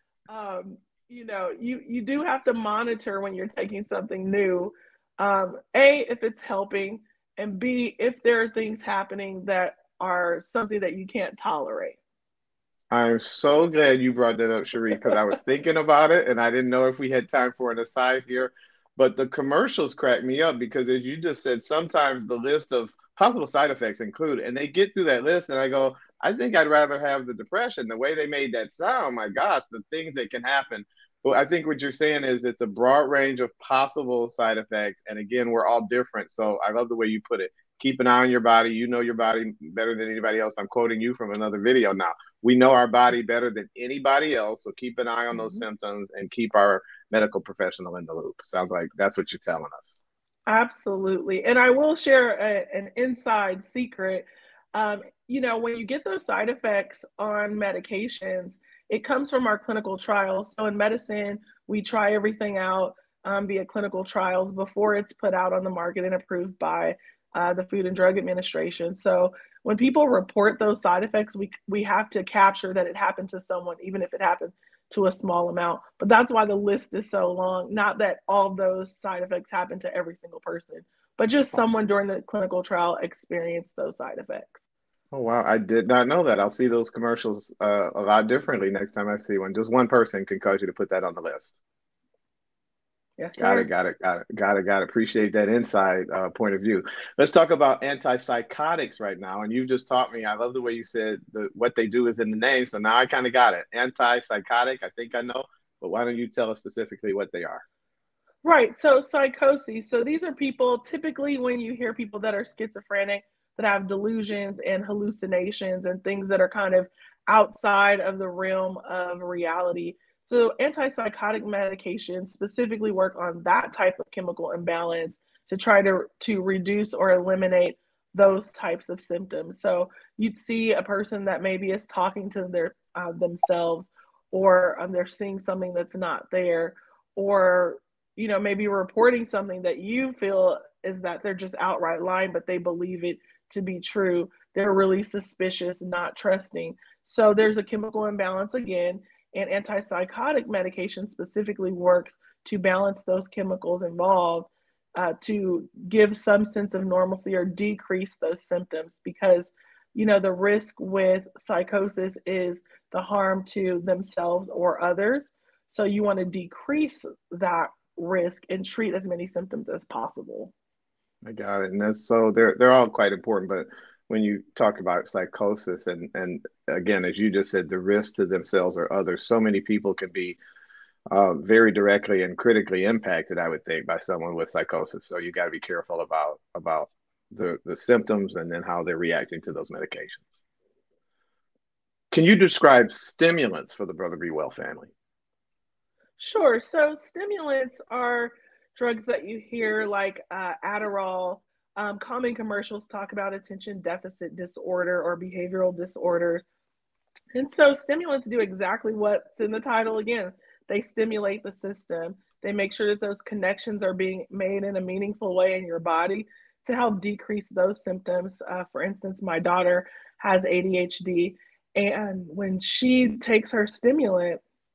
um, you know, you you do have to monitor when you're taking something new. Um, a, if it's helping, and B, if there are things happening that are something that you can't tolerate. I'm so glad you brought that up, Sheree, because I was thinking about it and I didn't know if we had time for an aside here. But the commercials crack me up because, as you just said, sometimes the list of possible side effects include, and they get through that list, and I go, I think I'd rather have the depression. The way they made that sound, my gosh, the things that can happen. But I think what you're saying is it's a broad range of possible side effects. And again, we're all different. So I love the way you put it. Keep an eye on your body. You know your body better than anybody else. I'm quoting you from another video now we know our body better than anybody else. So keep an eye on those mm-hmm. symptoms and keep our medical professional in the loop. Sounds like that's what you're telling us. Absolutely. And I will share a, an inside secret. Um, you know, when you get those side effects on medications, it comes from our clinical trials. So in medicine, we try everything out um, via clinical trials before it's put out on the market and approved by uh, the Food and Drug Administration. So when people report those side effects, we we have to capture that it happened to someone, even if it happened to a small amount. But that's why the list is so long. Not that all those side effects happen to every single person, but just someone during the clinical trial experienced those side effects. Oh wow, I did not know that. I'll see those commercials uh, a lot differently next time I see one. Just one person can cause you to put that on the list. Yes, got sir. it, got it, got it, got it, got it. Appreciate that inside uh, point of view. Let's talk about antipsychotics right now. And you've just taught me. I love the way you said the, what they do is in the name. So now I kind of got it. Antipsychotic. I think I know, but why don't you tell us specifically what they are? Right. So psychoses. So these are people typically when you hear people that are schizophrenic that have delusions and hallucinations and things that are kind of outside of the realm of reality so antipsychotic medications specifically work on that type of chemical imbalance to try to, to reduce or eliminate those types of symptoms. So you'd see a person that maybe is talking to their uh, themselves, or um, they're seeing something that's not there, or you know maybe reporting something that you feel is that they're just outright lying, but they believe it to be true. they're really suspicious, not trusting. So there's a chemical imbalance again, and antipsychotic medication specifically works to balance those chemicals involved uh, to give some sense of normalcy or decrease those symptoms because you know the risk with psychosis is the harm to themselves or others so you want to decrease that risk and treat as many symptoms as possible i got it. And that's so they're they're all quite important but when you talk about psychosis and and again as you just said the risk to themselves or others so many people can be uh, very directly and critically impacted i would think by someone with psychosis. So you got to be careful about about the the symptoms and then how they're reacting to those medications. Can you describe stimulants for the brother be well family? Sure. So stimulants are drugs that you hear like uh, adderall um, common commercials talk about attention deficit disorder or behavioral disorders. And so stimulants do exactly what's in the title again. They stimulate the system. They make sure that those connections are being made in a meaningful way in your body to help decrease those symptoms. Uh, for instance, my daughter has ADHD, and when she takes her stimulant,